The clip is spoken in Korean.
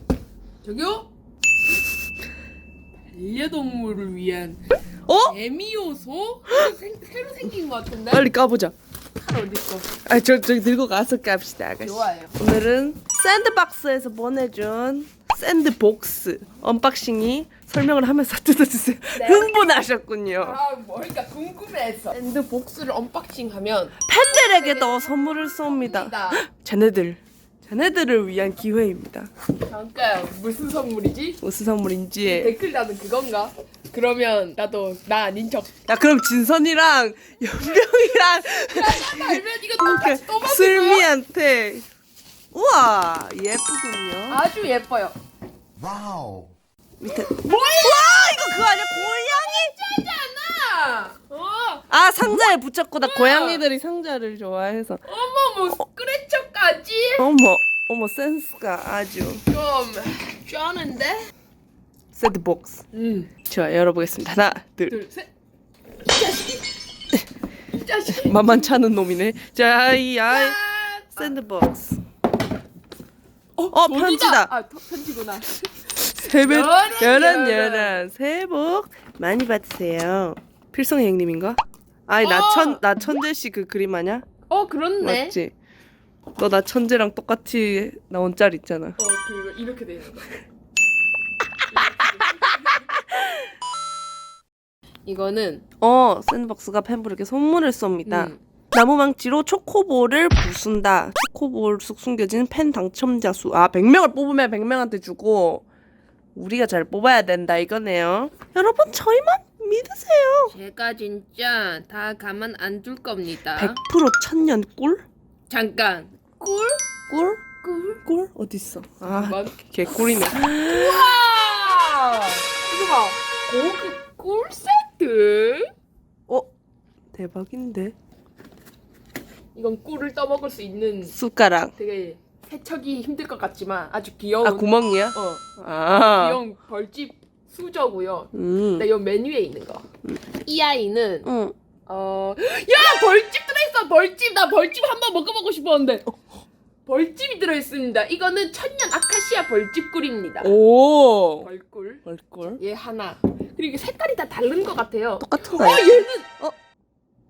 저기요? 반려동물을 위한 어? 개미 요소? 이거 생- 새로 생긴 것 같은데? 빨리 까보자. 칼 어디 있어? 아, 저, 저 들고 가서 깝시다, 아가씨. 좋아요. 오늘은 샌드박스에서 보내준 샌드복스 언박싱이 설명을 하면서 뜯어주세요. 네. 흥분하셨군요. 아 뭐니까 궁금해서 샌드복스를 언박싱하면 팬들에게도 선물을 쏩니다. 나 쟤네들, 쟤네들을 위한 기회입니다. 잠깐 무슨 선물이지? 무슨 선물인지. 댓글 다는 그건가? 그러면 나도 나 아닌 척. 야, 그럼 진선이랑 연병이랑 알면 이거 또 거야? 슬미한테 우와 예쁘군요. 아주 예뻐요. Wow. 밑에 뭐야? 와 이거 그거 아니야 고양이? 잖아. 어. 아 상자에 붙였구나. 고양이들이 상자를 좋아해서. 어머 뭐 스크래쳐까지? 어머 어머 센스가 아주 좀 쩌는데? 새드복스. 응. 좋아 열어보겠습니다. 하나 둘. 둘 셋. 이 자식이. 이 자식이. 만만찮은 놈이네. 자이야 아, 샌드복스. 어, 어. 편지다. 아 더- 편지구나. 새해 열한, 열한 열한. 열한 새해 복 많이 받으세요. 필성 형님인가? 어. 나천 나 천재 씨 그 그림 아냐? 어 그렇네. 맞지? 너 나 천재랑 똑같이 나온 짤 있잖아. 어 그거 이렇게 거. 이거는 어 샌드박스가 팬분에게 선물을 쏩니다. 음, 나무망치로 초코볼을 부순다. 초코볼 쑥 숨겨진 팬 당첨자 수. 아 100명을 뽑으면 100명한테 주고 우리가 잘 뽑아야 된다 이거네요. 여러분 저희만 믿으세요. 제가 진짜 다 가만 안 둘 겁니다. 100% 천년 꿀? 잠깐. 꿀? 꿀? 꿀? 꿀 어딨어? 아 만- 개꿀이네. 우와! 이거 봐. 고급 꿀 세트. 어 대박인데. 이건 꿀을 떠먹을 수 있는 숟가락. 되게 세척이 힘들 것 같지만 아주 귀여운 아 구멍이야? 어 아. 귀여운 벌집 수저고요. 음. 네, 요 메뉴에 있는 거. 이 아이는 응. 어, 야 벌집 들어있어 벌집 나 벌집 한 번 먹어보고 싶었는데 벌집이 들어있습니다. 이거는 천년 아카시아 벌집 꿀입니다. 오. 벌꿀 얼굴. 얘 하나 그리고 색깔이 다 다른 것 같아요. 똑같은 어. 얘는 어?